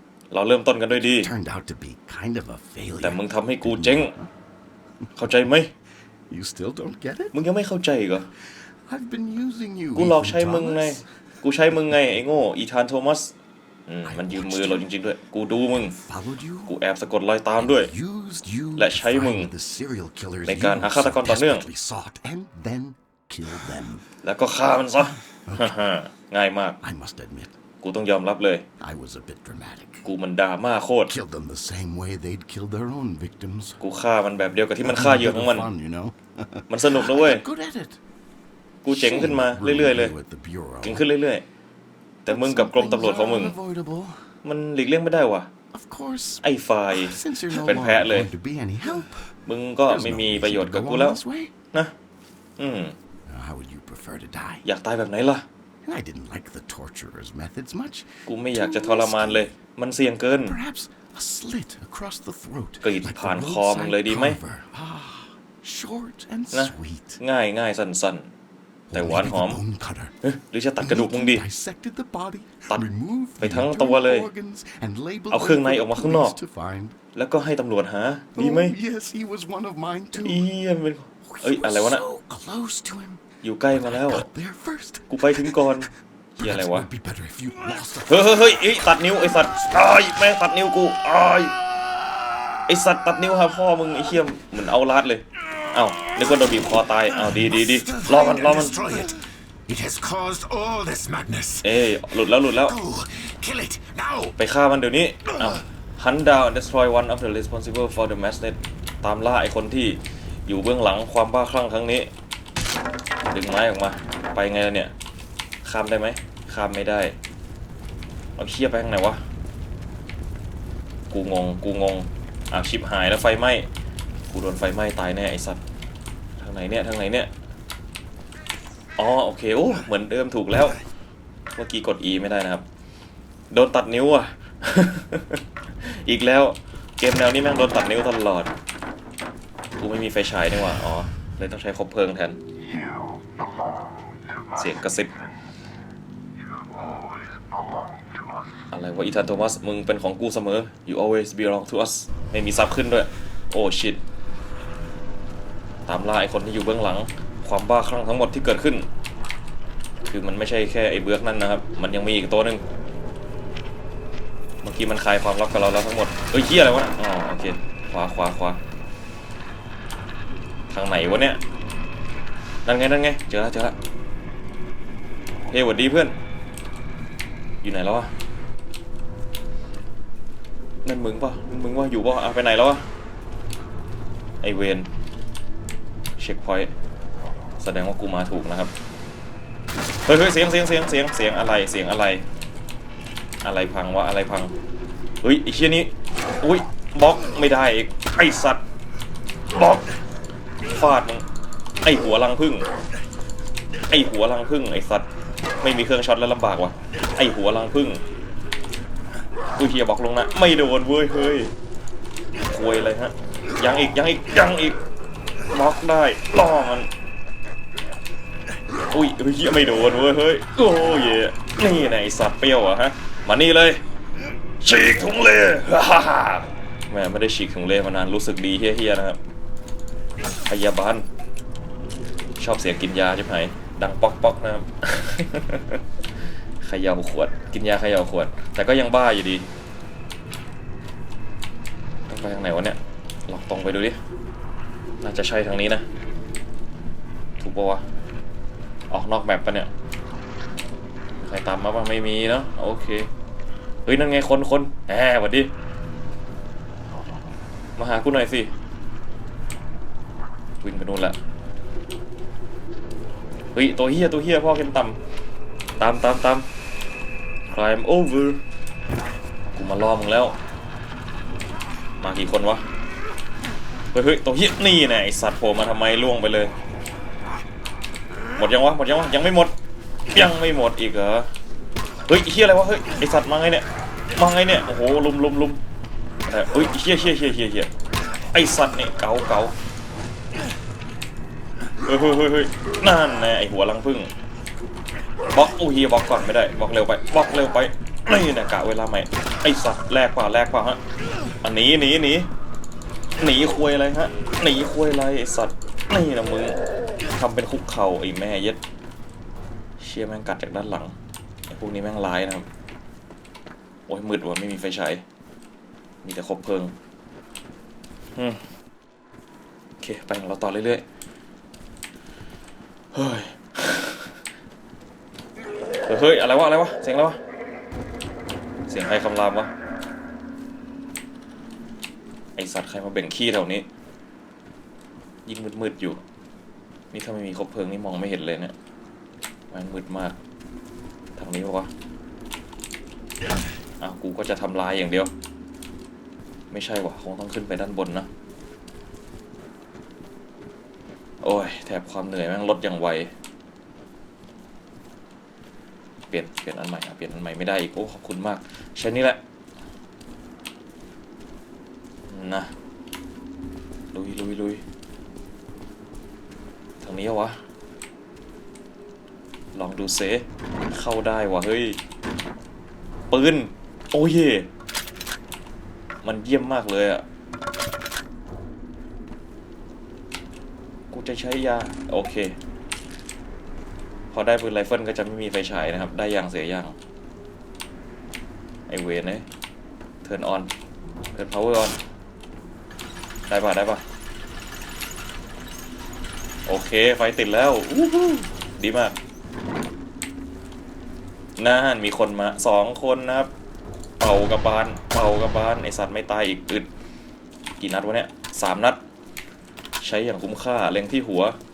เราเริ่มต้นกันด้วยดี Turned out to be kind of a แต่ failure. มึงทำให้กูเจ๊ง เข้าใจไหม You still don't get it? มึงยังไม่เข้าใจอีกเหรอ I've been using you. กูหลอก Ethan ใช้มึงไง Thomas. กูใช้มึงไงไอ้โง่ อีธานโทมัส อืมมันยืมมือเราจริงๆด้วย กูดูมึง Followed you. กูแอบสะกดรอยตามด้วย Used you และ to ใช้มึง find the serial killers ในการ you หาฆาตกรต่อเนื่อง desperately sought and then kill them. แล้วก็ฆ่ามันซะง่ายมาก I must admit, กูต้องยอมรับเลย I was a bit dramatic. กูมันดราม่าโคตร Killed them the same way they'd killed their own victims. กูฆ่ามันแบบเดียวกับที่มันฆ่าเหยื่อของมัน Fun, you know. มันสนุกนะเว้ย Good at it. กูเจ๋งขึ้นมาเรื่อยๆเลย Review at the bureau. เก่งขึ้นเรื่อยๆ แต่มึงกับกรมตำรวจของมึง Some things are unavoidable. มันหลีกเลี่ยงไม่ได้ว่ะ Of course. ไอ้ฝ่าย Since you're no เป็น longer แพ้เลย going to be any help, มึงก็ there's ไม่ no มี reason ประโยชน์ to กับ go กู on แล้ว this way. นะ อืม Now, How would you prefer to die? อยากตายแบบไหนล่ะ I didn't like the torturer's methods much. กูไม่อยากจะทรมานเลย มันเสี่ยงเกิน Perhaps a slit across the throat. กรีด like the ผ่านคอมึง roadside เลยดีไหม carver. Ah, short and นะ sweet. ง่ายง่ายสั้นๆ แต่หวาน Maybe หอม the bone cutter. เอ๊ะหรือจะตัดกระดูกมึงดี Dissected the body, ตัด removed ไป the ทั้ง internal ตัวเลย organs, and labeled เอาเครื่อง them ใน for ออก the มาข้างนอก police to find. แล้วก็ให้ตำรวจหา ดีไหม Oh, yes, he was one of mine too. อีมันเป็น We เอ้ย were อะไรวะน่ะ so close to him. อยู่ใกล้มาแล้ว Got there first. กูไปถึงก่อนเฮียอะไร Perhaps it วะ would be better if you lost a เฮ้ยเฮ้ยเฮ้ยเอ้ยตัดนิ้วไอ้สัตว์อ้ายแม่งตัดนิ้วกูอ้ายไอ้สัตว์ตัดนิ้วหาพ่อมึงไอ้เหี้ยเหมือนเอาลาดเลยเอ้านึกว่าโดนบีบคอตายเอ้าดีดีดีรอมันรอมัน Destroy it. It has caused all this madness. เอ้ยหลุดแล้วหลุดแล้ว Go, kill it now. ไปฆ่ามันเดี๋ยวนี้เอ้า hunt down and destroy one of the responsible for the madness ตามล่าไอ้คนที่อยู่เบื้องหลังความบ้าคลั่งครั้งนี้ ดึงไม้ออกมา ไปไงล่ะเนี่ยข้ามได้ไหมข้ามไม่ได้ เอาเชี่ยไปทางไหนวะ กูงง กูงง อ่าวชิบหายแล้วไฟไหม้ กูโดนไฟไหม้ตายแน่ไอ้สัตว์ทางไหนเนี่ยทางไหนเนี่ยอ๋อโอเคโอ้เหมือนเดิมถูกแล้ว เมื่อกี้กด E ไม่ได้นะครับ โดนตัดนิ้วอะ อีกแล้วเกมแนวนี้แม่งโดนตัดนิ้วตลอดกูไม่มีไฟฉายนี่หว่าอ๋อเลยต้องใช้คบเพลิงแทน เสียงกระซิบอะไรวะอีธานโทมัสมึงเป็นของกูเสมอ you always belong to us ไม่มีซับขึ้นด้วย โอ้ชิต ตามล่าไอคนที่อยู่เบื้องหลัง ความบ้าคลั่งทั้งหมดที่เกิดขึ้น คือมันไม่ใช่แค่ไอ้เบือกนั่นนะครับ มันยังมีอีกตัวหนึ่งเมื่อกี้มันคลายความลับกับเราแล้วทั้งหมดเอ้ยเฮียอะไรวะอ๋อโอเคขวาขวาขวาทางไหนวะเนี่ยนั่นไงนั่นไงเจอแล้วเจอแล้วเฮ้ยหวัดดีเพื่อน อยู่ไหนแล้ววะนั่นมึงปะนั่นมึงว่าอยู่ปะไปไหนแล้ววะไอเวน ช็คพอยต์แสดงว่ากูมาถูกนะครับ เฮ้ยเฮ้ยเสียงเสียงเสียงเสียงเสียงอะไรเสียงอะไร อะไรพังวะอะไรพัง เฮ้ยไอ้เชี่ยนี้อุ้ยบล็อกไม่ได้อีกไอ้สัตว์บล็อกฟาดมึงไอ้หัวรังพึ่ง ไอ้หัวรังพึ่งไอ้สัตว์ไม่มีเครื่องช็อตแล้วลำบากว่ะไอ้หัวรังพึ่งอุ้ยเฮียบล็อกลงนะไม่โดนเว้ยเฮ้ยควยเลยฮะยังอีกยังอีกยังอีก ล็อกได้ล่อมันอุ้ยเฮ้ยไม่โดนเว้ยเฮ้ยโอ้ยนี่ไหนสัตว์เปรี้ยวอะฮะมานี่เลยฉีกถุงเลฮ่าฮ่าแม่ไม่ได้ฉีกถุงเลมานานรู้สึกดีเฮี้ยๆนะครับพยาบาลชอบเสียงกินยาใช่ไหมดังป๊อกป๊อกนะครับขย่าขวด กินยาขย่าขวด แต่ก็ยังบ้าอยู่ดีต้องไปทางไหนวะเนี่ยลองตรงไปดูดิ น่าจะใช่ทางนี้นะ ถูกปะวะ ออกนอกแมปปะเนี่ย ใครตามมาบ้างไม่มีเนาะโอเค เฮ้ย นั่นไงคนคนแหมสวัสดี มาหากูหน่อยสิ วิ่งไปนู่นละ เฮ้ย ตัวเฮียตัวเฮียพ่อเข็มต่ำตามตามตาม climb over กูมาล่อมึงแล้ว มากี่คนวะ เฮ้ยตัวเฮียนี่น่ไอสัตว์โผล่มาทำไมล่วงไปเลย หมดยังวะหมดยังวะยังไม่หมด ยังไม่หมดอีกเหรอเฮ้ยเฮียอะไรวะเฮ้ยไอสัตว์มาไงเนี่ยมาไงเนี่ยโอ้โหลุมลุมลุมเออเฮ้ยเฮียเฮียเฮียเฮียเฮียไอสัตว์เนี่ยเก๋าเก๋าเฮ้ยเฮ้ยเฮ้ยนั่นแน่ไอหัวรังพึ่งบล็อกโอ้ยบล็อกก่อนไม่ได้บล็อกเร็วไปบล็อกเร็วไปนี่นะกะเวลาใหม่ไอสัตว์แรกกว่าแรกกว่าฮะอันนี้หนีหนี หนีคุยอะไรฮะ หนีคุยอะไรไอสัตว์ นี่นะมึงทำเป็นคุกเข่าไอแม่เย็ด เชี่ยแม่งกัดจากด้านหลังไอพวกนี้แม่งร้ายนะครับ โอ้ยมืดว่ะไม่มีไฟฉาย มีแต่คบเพลิงอืมโอเค ไปของเราต่อเรื่อยๆ เฮ้ย เฮ้ย อะไรวะ อะไรวะ เสียงอะไรวะ เสียงใครคำรามวะ อสัตว์ใครมาเบ่งขี้แถวนี้ ยิ่งมืดๆอยู่ นี่ถ้าไม่มีคบเพลิงนี่มองไม่เห็นเลยเนี่ยมันมืดมากทางนี้ปะวะอ้าวกูก็จะทำลายอย่างเดียว ไม่ใช่วะคงต้องขึ้นไปด้านบนนะ โอ้ย แถบความเหนื่อยแม่งลดอย่างไว เปลี่ยน เปลี่ยนอันใหม่อะเปลี่ยนอันใหม่ไม่ได้อีก โอ้ ขอบคุณมาก ใช้นี่แหละ นะลุยลุยลุยทางนี้วะ ลองดูเซเข้าได้วะเฮ้ย ปืน โอ้ยมันเยี่ยมมากเลยอะกูจะใช้ยา โอเค พอได้ปืนไรเฟิลก็จะไม่มีไฟฉายนะครับ ได้อย่างเสียอย่าง ไอเวนเนี่ยเทิร์นออนเทิร์นพาวเวอร์ออน ได้ป่ะได้ป่ะโอเค ไฟติดแล้วอู้หูดีมากนั่นมีคนมาสองคนนะครับ เป่ากระบาลเป่ากระบาลไอสัตว์ไม่ตายอีกอึดกี่นัดวะเนี่ยสามนัด ใช้อย่างคุ้มค่าเล็งที่หัว